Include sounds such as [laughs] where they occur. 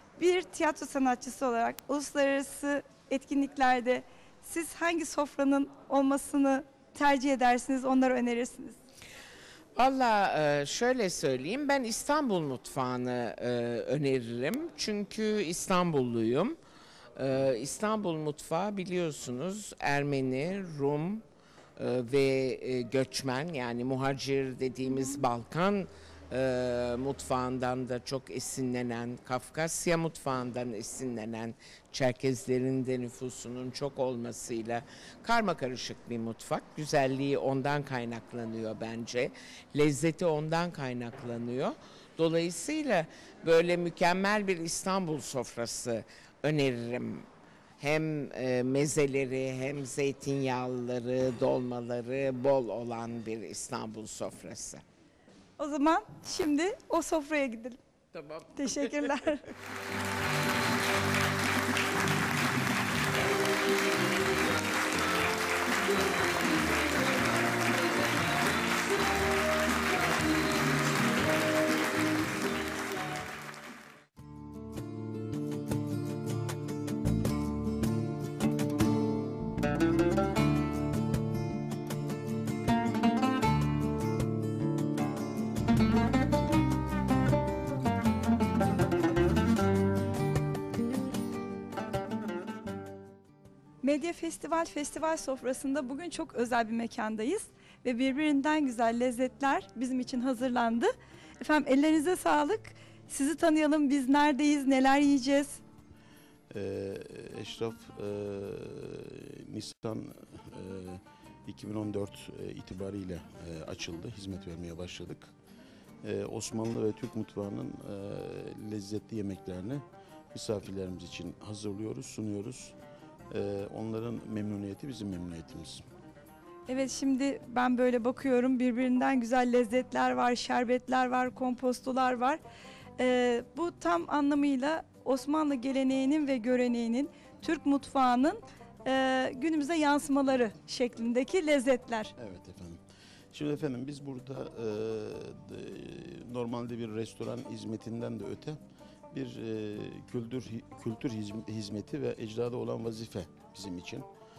Bir tiyatro sanatçısı olarak uluslararası etkinliklerde siz hangi sofranın olmasını tercih edersiniz, onları önerirsiniz? Valla e, şöyle söyleyeyim ben İstanbul mutfağını e, öneririm çünkü İstanbulluyum. E, İstanbul mutfağı biliyorsunuz Ermeni, Rum ve göçmen yani muhacir dediğimiz Balkan e, mutfağından da çok esinlenen, Kafkasya mutfağından esinlenen Çerkezlerin de nüfusunun çok olmasıyla karma karışık bir mutfak. Güzelliği ondan kaynaklanıyor bence. Lezzeti ondan kaynaklanıyor. Dolayısıyla böyle mükemmel bir İstanbul sofrası öneririm. Hem e, mezeleri hem zeytinyağlıları, dolmaları bol olan bir İstanbul sofrası. O zaman şimdi o sofraya gidelim. Tamam. Teşekkürler. [laughs] Medya Festival festival sofrasında bugün çok özel bir mekandayız ve birbirinden güzel lezzetler bizim için hazırlandı. Efendim ellerinize sağlık. Sizi tanıyalım. Biz neredeyiz? Neler yiyeceğiz? Ee, Eşraf e, Nisan e, 2014 e, itibariyle e, açıldı. Hizmet vermeye başladık. E, Osmanlı ve Türk mutfağının e, lezzetli yemeklerini misafirlerimiz için hazırlıyoruz, sunuyoruz. E, onların memnuniyeti bizim memnuniyetimiz. Evet şimdi ben böyle bakıyorum birbirinden güzel lezzetler var, şerbetler var, kompostolar var. Ee, bu tam anlamıyla Osmanlı geleneğinin ve göreneğinin, Türk mutfağının e, günümüze yansımaları şeklindeki lezzetler. Evet efendim. Şimdi efendim biz burada e, de- normalde bir restoran hizmetinden de öte bir e, kültür kültür hizm- hizmeti ve ecrada olan vazife bizim için.